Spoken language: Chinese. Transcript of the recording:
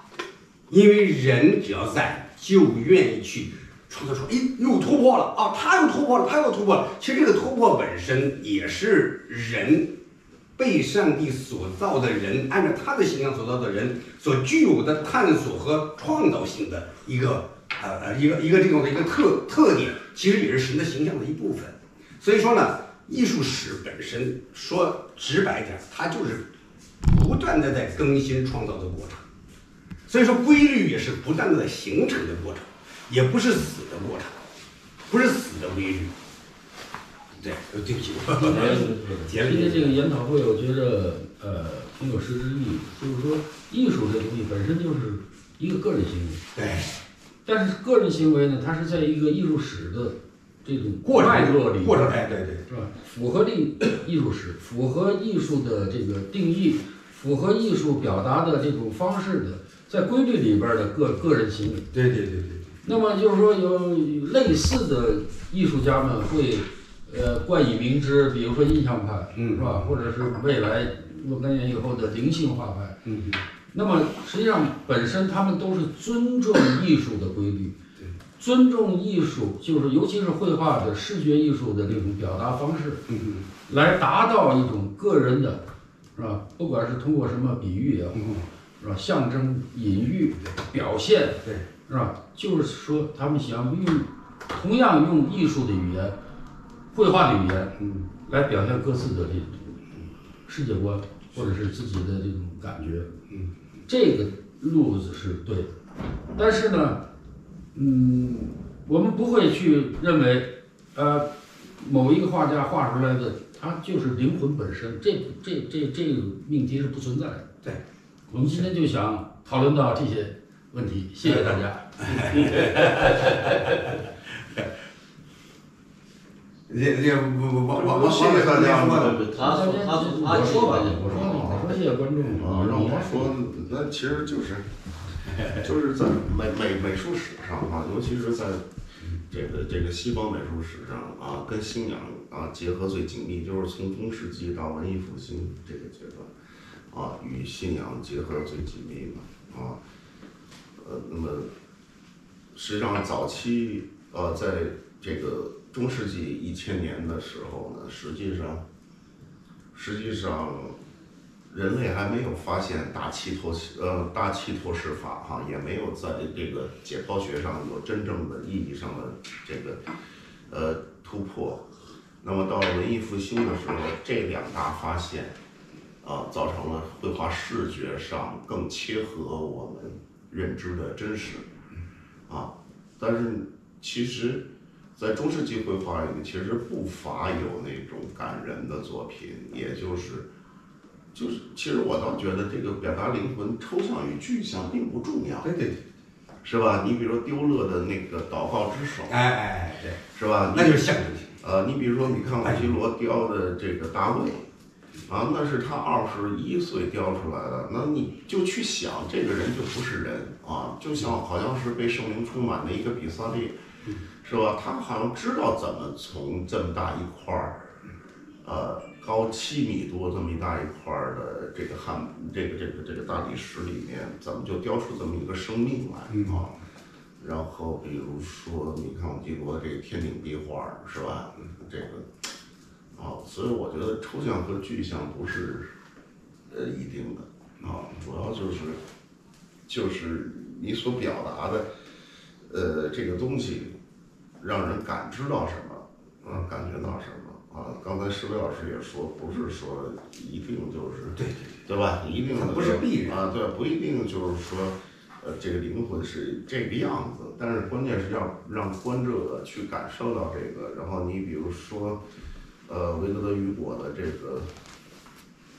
因为人只要在，就愿意去创造出，诶，又突破了啊，他又突破了，他又突破了。其实这个突破本身也是人被上帝所造的人，按照他的形象所造的人所具有的探索和创造性的一个呃呃一个一个这种的一个特特点，其实也是神的形象的一部分。所以说呢，艺术史本身说直白点，它就是不断的在更新创造的过程。所以说规律也是不断的在形成的过程，也不是死的过程，不是死的规律。对，呃对不起，今天这个。研讨会，我觉得呃挺有实质意义。就是说，艺术这东西本身就是一个个人行为，对，但是个人行为呢，它是在一个艺术史的这种过程脉络里过程，边哎，对对，是吧？符合艺艺术史，符合艺术的这个定义，符合艺术表达的这种方式的，在规律里边的个个人行为。对对对对那么就是说，有类似的艺术家们会，呃，冠以名之，比如说印象派，嗯是吧？或者是未来若干年以后的灵性画派。嗯，那么实际上本身他们都是尊重艺术的规律对，尊重艺术，就是尤其是绘画的视觉艺术的这种表达方式，嗯来达到一种个人的，是吧？不管是通过什么比喻也好，嗯是吧？象征、隐喻、表现，对，是吧？就是说，他们想用同样用艺术的语言、绘画的语言嗯来表现各自的这种世界观，或者是自己的这种感觉。嗯，这个路子是对的，但是呢，嗯，我们不会去认为，呃，某一个画家画出来的，他就是灵魂本身，这这这这个命题是不存在的。对，我们今天就想讨论到这些问题，谢谢大家。这这王王王王谢谢大家王不不他说他说他我说完了，我说你，我说谢谢观众，啊，让你来我说，那其实就是，就是在美美美术史上啊，尤其是在这个这个西方美术史上啊，跟信仰啊结合最紧密，就是从中世纪到文艺复兴这个阶段，啊，与信仰结合最紧密嘛，啊，呃，那么实际上早期呃，在这个中世纪一千年的时候呢，实际上实际上人类还没有发现大气透呃大气透视法哈，也没有在这个解剖学上有真正的意义上的这个呃突破。那么到了文艺复兴的时候，这两大发现啊，造成了绘画视觉上更切合我们认知的真实啊。但是其实，在中世纪绘画里面，其实不乏有那种感人的作品，也就是。就是，其实我倒觉得这个表达灵魂抽象与具象并不重要，对对对，是吧？你比如说丢勒的那个祷告之手，哎哎哎，对，是吧？那就是象征性。呃，你比如说米开朗基罗雕的这个大卫，啊，那是他二十一岁雕出来的，那你就去想，这个人就不是人啊，就像好像是被圣灵充满的一个比萨利，是吧？他好像知道怎么从这么大一块儿，呃，高七米多这么一大一块儿的这个汉这个这个这个大理石里面，怎么就雕出这么一个生命来啊？然后比如说你看我帝国的这个天顶壁画儿是吧？这个啊，所以我觉得抽象和具象不是呃一定的啊，主要就是就是你所表达的呃这个东西，让人感知到什么，啊，感觉到什么啊？刚才石伟老师也说，不是说一定就是对对吧？一定它不是必然啊，对，不一定就是说，呃这个灵魂是这个样子，但是关键是要让观者去感受到这个。然后你比如说，呃，维格德·雨果的这个。